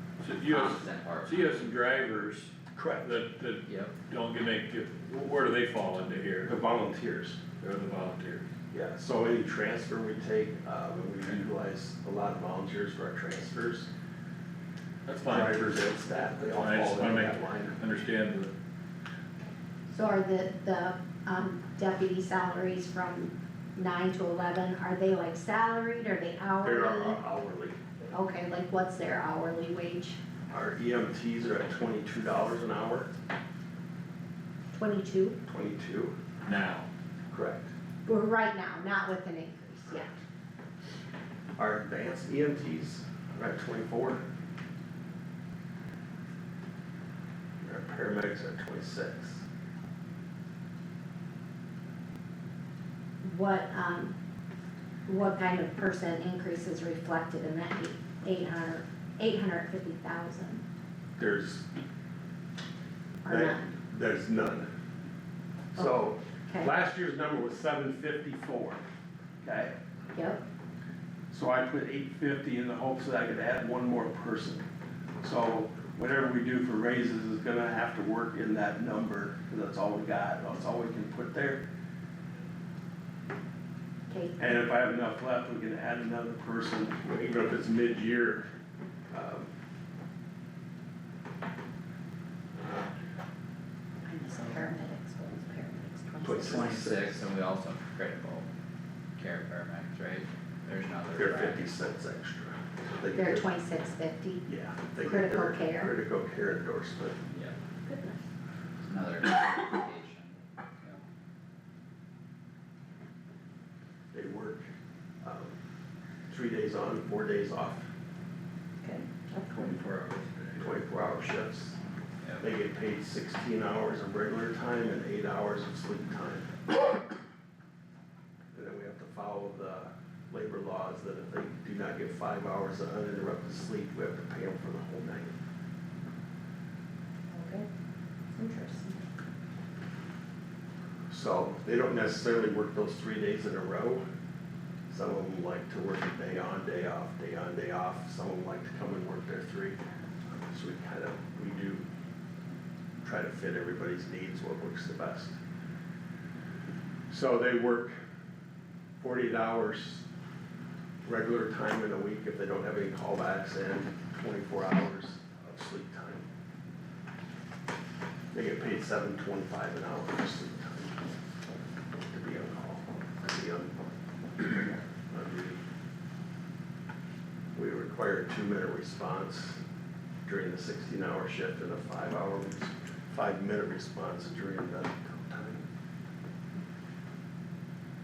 So you have, constant part. so you have some drivers Correct, that, that Yep, don't get make, where do they fall into here? the volunteers, They're the volunteers. yeah, so any transfer we take, uh, when we utilize a lot of volunteers for our transfers, That's fine, drivers and staff, they all I just fall wanna in make- that line. understand So are the, the, um, deputy salaries from nine to eleven, are they like salaried, are they hourly? They're our- our hourly, Okay, like what's their hourly wage? our EMTs are at twenty-two dollars an hour, Twenty-two, twenty-two, the now. correct. Well, right now, not with an increase, yeah. Our advanced EMTs are at twenty-four. Our paramedics are at twenty-six. What, um, what kind of percent increase is reflected in that eight hundred, eight hundred fifty thousand There's, or Right. not? there's none. So, Okay, last year's number was seven fifty-four, okay? yep, So I put eight fifty in the hopes that I could add one more person. So whatever we do for raises is gonna have to work in that number, because that's all we got, that's all we can put there. okay, And if I have enough left, we can add another person, even if it's mid-year. Um, I missed paramedics, what was paramedics, twenty-six? Put twenty-six, and we also have critical care paramedics, right? There's another. They're rack. fifty cents extra. They get They're their- twenty-six fifty, Yeah. they get Critical their care. Critical care endorsement. Yep, goodness. it's another clarification. Yep. They work, um, three days on, four days off, Okay, that's cool. Twenty-four hours. twenty-four hour shifts. Yep. They get paid sixteen hours of regular time and eight hours of sleep time. And then we have to follow the labor laws that if they do not get five hours of uninterrupted sleep, we have to pay them for the whole night. Okay, interesting. So they don't necessarily work those three days in a row. Some of them like to work a day on, day off, day on, day off. Some of them like to come and work their three. So we kind of, we do try to fit everybody's needs, what works the best. So they work forty hours regular time in a week if they don't have any callbacks and twenty-four hours of sleep time. They get paid seven twenty-five an hour for sleep time. To be on call, to be on. on duty. We require a two-minute response during the sixteen-hour shift and a five-hour, res- five-minute response during the time.